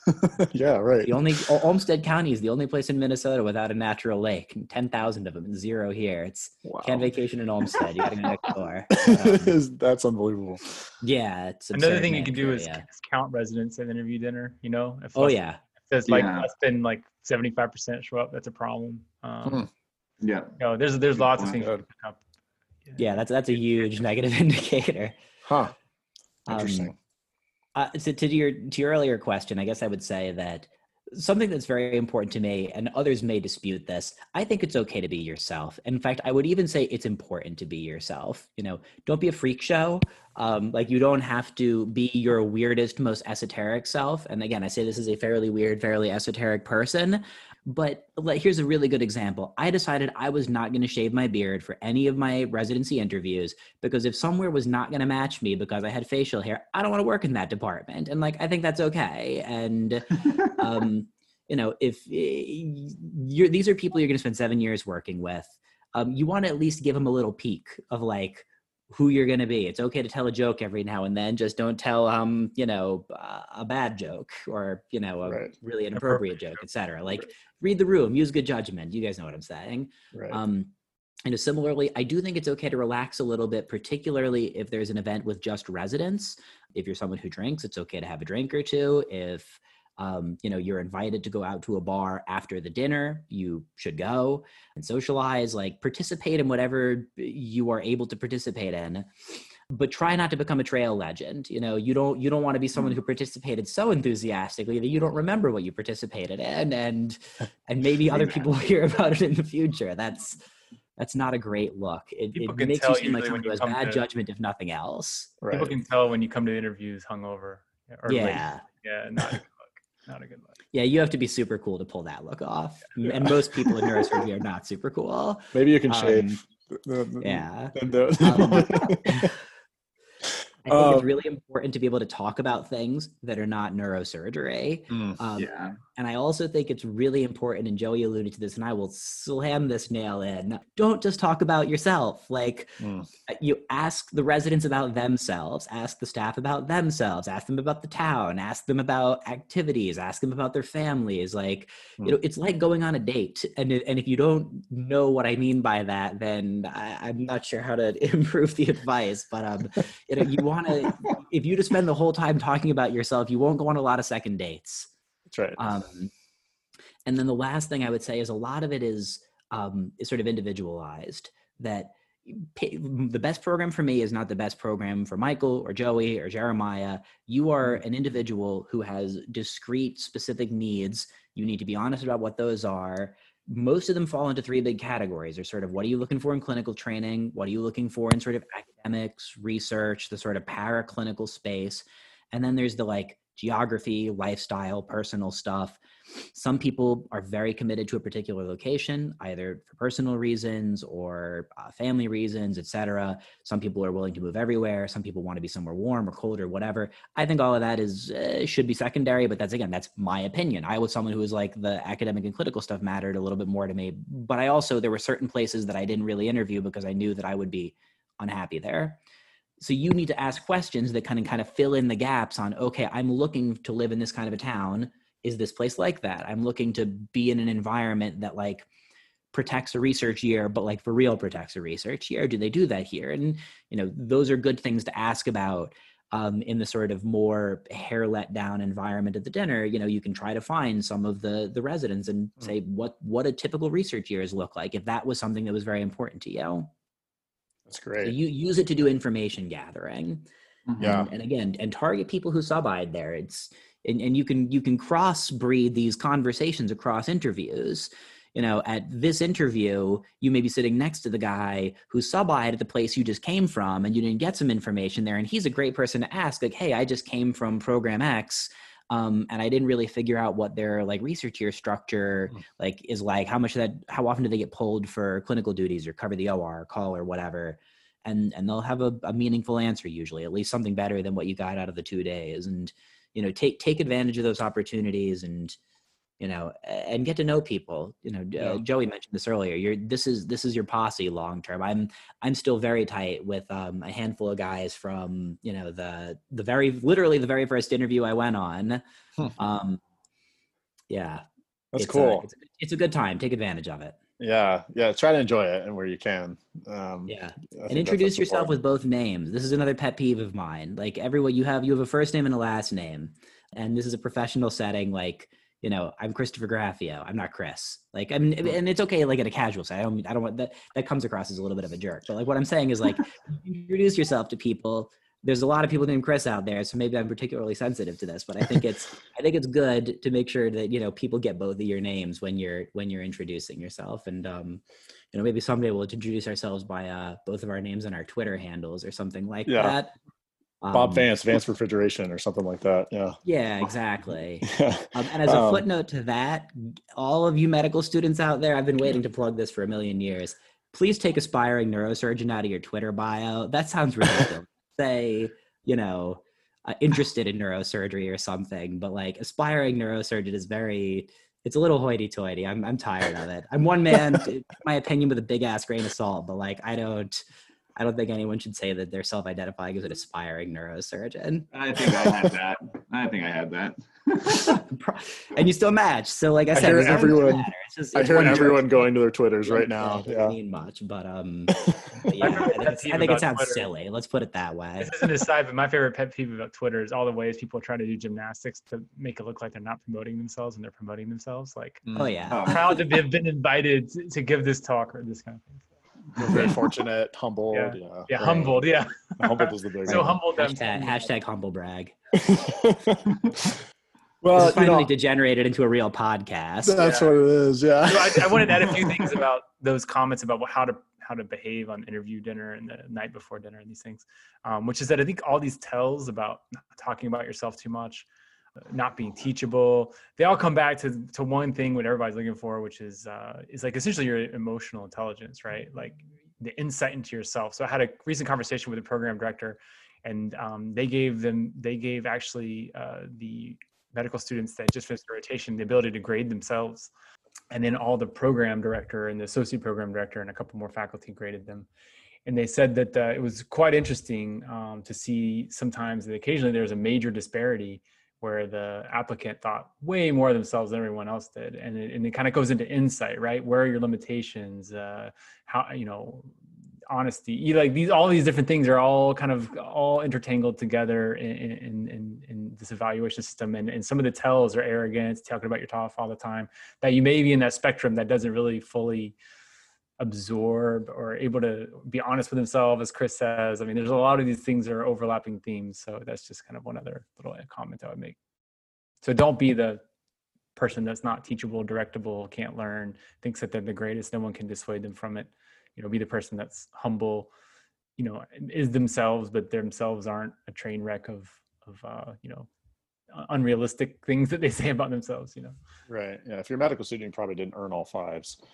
yeah, right. The only Olmsted County is the only place in Minnesota without a natural lake. Ten thousand of them and zero here. It's wow. can't vacation in Olmsted. You gotta go next door. Um, that's unbelievable. Yeah, it's another thing you can do is, is, count residents at interview dinner. You know, if oh yeah, there's like yeah. less than like 75% show up, that's a problem. Um, hmm. Yeah. You know, there's there's lots of things. Yeah. yeah, that's that's a huge negative indicator. Huh. Interesting. Um, uh, so to your to your earlier question, I guess I would say that something that's very important to me, and others may dispute this. I think it's okay to be yourself. In fact, I would even say it's important to be yourself. You know, don't be a freak show. Um, like you don't have to be your weirdest, most esoteric self. And again, I say this is a fairly weird, fairly esoteric person. But here's a really good example. I decided I was not going to shave my beard for any of my residency interviews because if somewhere was not going to match me because I had facial hair, I don't want to work in that department. And like, I think that's okay. And, um, you know, if eh, you're, these are people you're going to spend seven years working with, um, you want to at least give them a little peek of like, who you're going to be. It's okay to tell a joke every now and then. Just don't tell, um, you know, uh, a bad joke or you know a right. really inappropriate joke, etc. Like read the room, use good judgment. You guys know what I'm saying. Right. Um, and similarly, I do think it's okay to relax a little bit, particularly if there's an event with just residents. If you're someone who drinks, it's okay to have a drink or two. If um, you know you're invited to go out to a bar after the dinner you should go and socialize like participate in whatever you are able to participate in but try not to become a trail legend you know you don't you don't want to be someone mm. who participated so enthusiastically that you don't remember what you participated in and and maybe other people will hear about it in the future that's that's not a great look. It, it makes you seem like someone who has bad to, judgment, if nothing else. Right. People can tell when you come to interviews hungover. Or yeah. Late. Yeah. Not, not a good look. Yeah, you have to be super cool to pull that look off. Yeah. And most people in neurosurgery are not super cool. Maybe you can um, shave. yeah. um, I think it's um, really important to be able to talk about things that are not neurosurgery. Mm, um, yeah. And I also think it's really important, and Joey alluded to this, and I will slam this nail in. Don't just talk about yourself. Like, mm. Uh, you ask the residents about themselves, ask the staff about themselves, ask them about the town, ask them about activities, ask them about their families. Like, mm. you know, it's like going on a date. And, and if you don't know what I mean by that, then I, am not sure how to improve the advice. But, um, you know, you want to, if you just spend the whole time talking about yourself, you won't go on a lot of second dates. That's right. Um, and then the last thing I would say is a lot of it is um, is sort of individualized. That the best program for me is not the best program for Michael or Joey or Jeremiah. You are mm-hmm. an individual who has discrete, specific needs. You need to be honest about what those are. Most of them fall into three big categories. Or sort of what are you looking for in clinical training? What are you looking for in sort of academics, research, the sort of paraclinical space. And then there's the like geography, lifestyle, personal stuff. Some people are very committed to a particular location, either for personal reasons or uh, family reasons, etc. Some people are willing to move everywhere. Some people want to be somewhere warm or cold or whatever. I think all of that is uh, should be secondary, but that's again that's my opinion. I was someone who was like the academic and clinical stuff mattered a little bit more to me, but I also there were certain places that I didn't really interview because I knew that I would be unhappy there so you need to ask questions that kind of kind of fill in the gaps on okay i'm looking to live in this kind of a town. Is this place like that? I'm looking to be in an environment that like protects a research year but like for real protects a research year. Do they do that here? And you know those are good things to ask about um, in the sort of more hair let down environment at the dinner. You know you can try to find some of the the residents and mm. say what what a typical research years look like if that was something that was very important to you that's great. So you use it to do information gathering. Mm-hmm. Yeah. And, and, again, and target people who sub-eyed there. It's and, and you can you can cross-breed these conversations across interviews. You know, at this interview, you may be sitting next to the guy who sub-eyed at the place you just came from, and you didn't get some information there. And he's a great person to ask, like, hey, I just came from program X um, and I didn't really figure out what their like research year structure mm. like is like. How much of that? How often do they get pulled for clinical duties or cover the OR call or whatever? And and they'll have a, a meaningful answer usually, at least something better than what you got out of the two days. And you know, take take advantage of those opportunities and you know and get to know people you know uh, yeah. uh, joey mentioned this earlier you're this is this is your posse long term. I'm i'm still very tight with um, a handful of guys from you know the the very literally the very first interview i went on. Um yeah that's it's cool. a, it's, a, it's, a, good time take advantage of it. Yeah yeah try to enjoy it and where you can. Um yeah and introduce yourself with both names this is another pet peeve of mine like everyone you have you have a first name and a last name and this is a professional setting like you know, I'm Christopher Graffeo. I'm not Chris. Like, I'm, and it's okay, like at a casual side. I don't, I don't want that. That comes across as a little bit of a jerk. But like, what I'm saying is like, introduce yourself to people. There's a lot of people named Chris out there, so maybe I'm particularly sensitive to this. But I think it's, I think it's good to make sure that you know people get both of your names when you're when you're introducing yourself. And um, you know, maybe someday we'll introduce ourselves by uh, both of our names and our Twitter handles or something like yeah. that. Um, Bob Vance, Vance Refrigeration, or something like that. Yeah. Yeah, exactly. Um, and as a um, footnote to that, all of you medical students out there, I've been waiting to plug this for a million years. Please take aspiring neurosurgeon out of your Twitter bio. That sounds ridiculous. Say, you know, uh, interested in neurosurgery or something, but like aspiring neurosurgeon is very. It's a little hoity-toity. I'm I'm tired of it. I'm one man, my opinion, with a big ass grain of salt, but like I don't. I don't think anyone should say that they're self-identifying as an aspiring neurosurgeon. I think I had that. I think I had that. and you still match. So, like I, I said, hear everyone. It's just, it's I hear everyone going to their Twitters right now. Yeah, mean much, but um, but yeah, I think, I think it sounds Twitter. silly. Let's put it that way. This isn't a side, but my favorite pet peeve about Twitter is all the ways people try to do gymnastics to make it look like they're not promoting themselves and they're promoting themselves. Like, oh yeah, oh. proud to have been invited to, to give this talk or this kind of thing very fortunate, humbled. Yeah, yeah, yeah humbled. Yeah, humbled is the big. So one. humbled. Hashtag, hashtag humble brag. well, this finally you know, degenerated into a real podcast. That's yeah. what it is. Yeah. So I, I wanted to add a few things about those comments about how to how to behave on interview dinner and the night before dinner and these things, um, which is that I think all these tells about talking about yourself too much not being teachable. They all come back to to one thing what everybody's looking for which is uh is like essentially your emotional intelligence right? Like the insight into yourself. So i had a recent conversation with a program director and um, they gave them they gave actually uh, the medical students that just finished rotation the ability to grade themselves. And then all the program director and the associate program director and a couple more faculty graded them. And they said that uh, it was quite interesting um, to see sometimes that occasionally there's a major disparity where the applicant thought way more of themselves than everyone else did. And it, and it kind of goes into insight right? Where are your limitations? Uh, how you know honesty you like these all these different things are all kind of all intertangled together in in, in, in this evaluation system. And, and some of the tells are arrogance talking about your TOEFL all the time that you may be in that spectrum that doesn't really fully absorb or able to be honest with themselves as chris says. I mean there's a lot of these things that are overlapping themes so that's just kind of one other little comment i would make. So don't be the person that's not teachable directable can't learn thinks that they're the greatest no one can dissuade them from it. You know be the person that's humble you know is themselves but themselves aren't a train wreck of of uh, you know unrealistic things that they say about themselves you know? Right yeah if you're a medical student you probably didn't earn all fives.